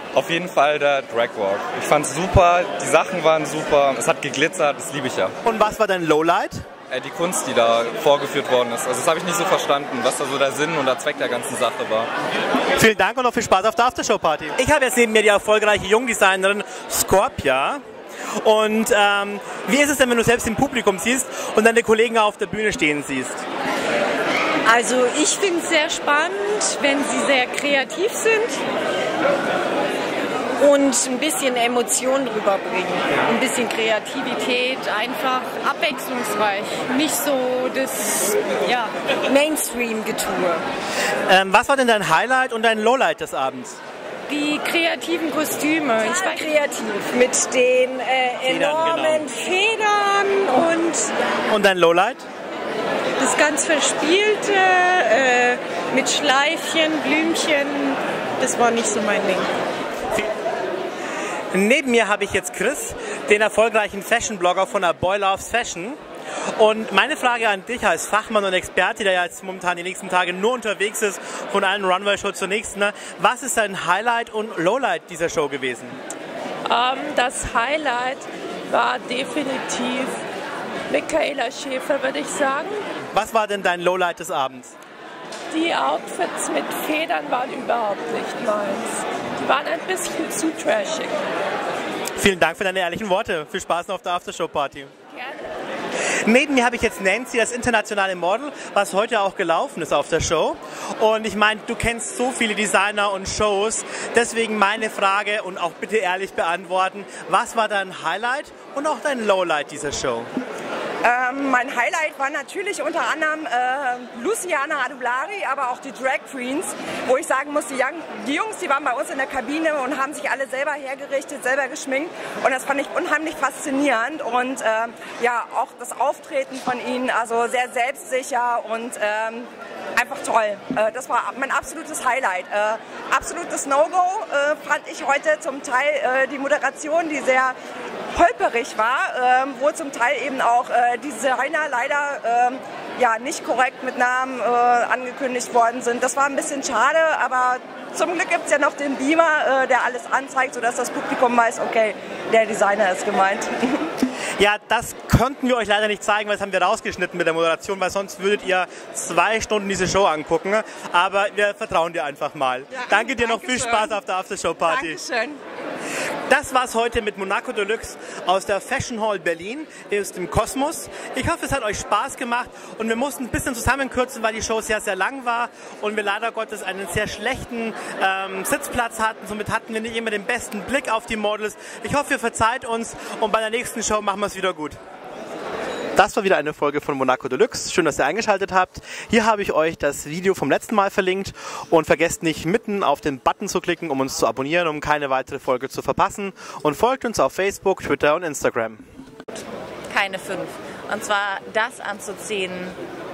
Auf jeden Fall der Dragwalk. Ich fand es super, die Sachen waren super, es hat geglitzert, das liebe ich ja. Und was war dein Lowlight? Äh, die Kunst, die da vorgeführt worden ist. Also das habe ich nicht so verstanden, was da so der Sinn und der Zweck der ganzen Sache war. Vielen Dank und noch viel Spaß auf der Aftershow-Party. Ich habe jetzt neben mir die erfolgreiche Jungdesignerin Scorpia. Und ähm, wie ist es denn, wenn du selbst im Publikum siehst und deine Kollegen auf der Bühne stehen siehst? Also ich finde es sehr spannend, wenn sie sehr kreativ sind und ein bisschen Emotion rüberbringen. Ein bisschen Kreativität, einfach abwechslungsreich. Nicht so das ja, Mainstream-Getue. Ähm, was war denn dein Highlight und dein Lowlight des Abends? Die kreativen Kostüme. Ich war kreativ mit den äh, enormen Federn, genau. Federn und. Und dein Lowlight? Das ganz Verspielte äh, mit Schleifchen, Blümchen, das war nicht so mein Ding. Neben mir habe ich jetzt Chris, den erfolgreichen Fashion-Blogger von der Boy Loves Fashion. Und meine Frage an dich als Fachmann und Experte, der jetzt momentan die nächsten Tage nur unterwegs ist, von einem Runway-Show zur nächsten, ne? was ist dein Highlight und Lowlight dieser Show gewesen? Ähm, das Highlight war definitiv Michaela Schäfer, würde ich sagen. Was war denn dein Lowlight des Abends? Die Outfits mit Federn waren überhaupt nicht meins. Waren ein bisschen zu trashig. Vielen Dank für deine ehrlichen Worte. Viel Spaß noch auf der Aftershow-Party. Gerne. Neben mir habe ich jetzt Nancy, das internationale Model, was heute auch gelaufen ist auf der Show. Und ich meine, du kennst so viele Designer und Shows. Deswegen meine Frage und auch bitte ehrlich beantworten. Was war dein Highlight und auch dein Lowlight dieser Show? Ähm, mein Highlight war natürlich unter anderem äh, Luciana Adulari, aber auch die Drag Queens, wo ich sagen muss, die, Young, die, Jungs, die waren bei uns in der Kabine und haben sich alle selber hergerichtet, selber geschminkt und das fand ich unheimlich faszinierend und äh, ja, auch das Auftreten von ihnen, also sehr selbstsicher und ähm, einfach toll. Äh, das war mein absolutes Highlight. Äh, absolutes No-Go äh, fand ich heute zum Teil äh, die Moderation, die sehr holperig war, ähm, wo zum Teil eben auch äh, die Designer leider ähm, ja, nicht korrekt mit Namen äh, angekündigt worden sind. Das war ein bisschen schade, aber zum Glück gibt es ja noch den Beamer, äh, der alles anzeigt, sodass das Publikum weiß, okay, der Designer ist gemeint. Ja, das konnten wir euch leider nicht zeigen, weil das haben wir rausgeschnitten mit der Moderation, weil sonst würdet ihr zwei Stunden diese Show angucken. Aber wir vertrauen dir einfach mal. Ja, danke dir noch viel Spaß auf der Aftershow-Party. Dankeschön. Das war's heute mit Monaco Deluxe aus der Fashion Hall Berlin, ist im Kosmos. Ich hoffe, es hat euch Spaß gemacht und wir mussten ein bisschen zusammenkürzen, weil die Show sehr, sehr lang war und wir leider Gottes einen sehr schlechten ähm, Sitzplatz hatten. Somit hatten wir nicht immer den besten Blick auf die Models. Ich hoffe, ihr verzeiht uns und bei der nächsten Show machen wir es wieder gut. Das war wieder eine Folge von Monaco Deluxe. Schön, dass ihr eingeschaltet habt. Hier habe ich euch das Video vom letzten Mal verlinkt und vergesst nicht mitten auf den Button zu klicken, um uns zu abonnieren, um keine weitere Folge zu verpassen und folgt uns auf Facebook, Twitter und Instagram. Keine fünf. Und zwar das anzuziehen,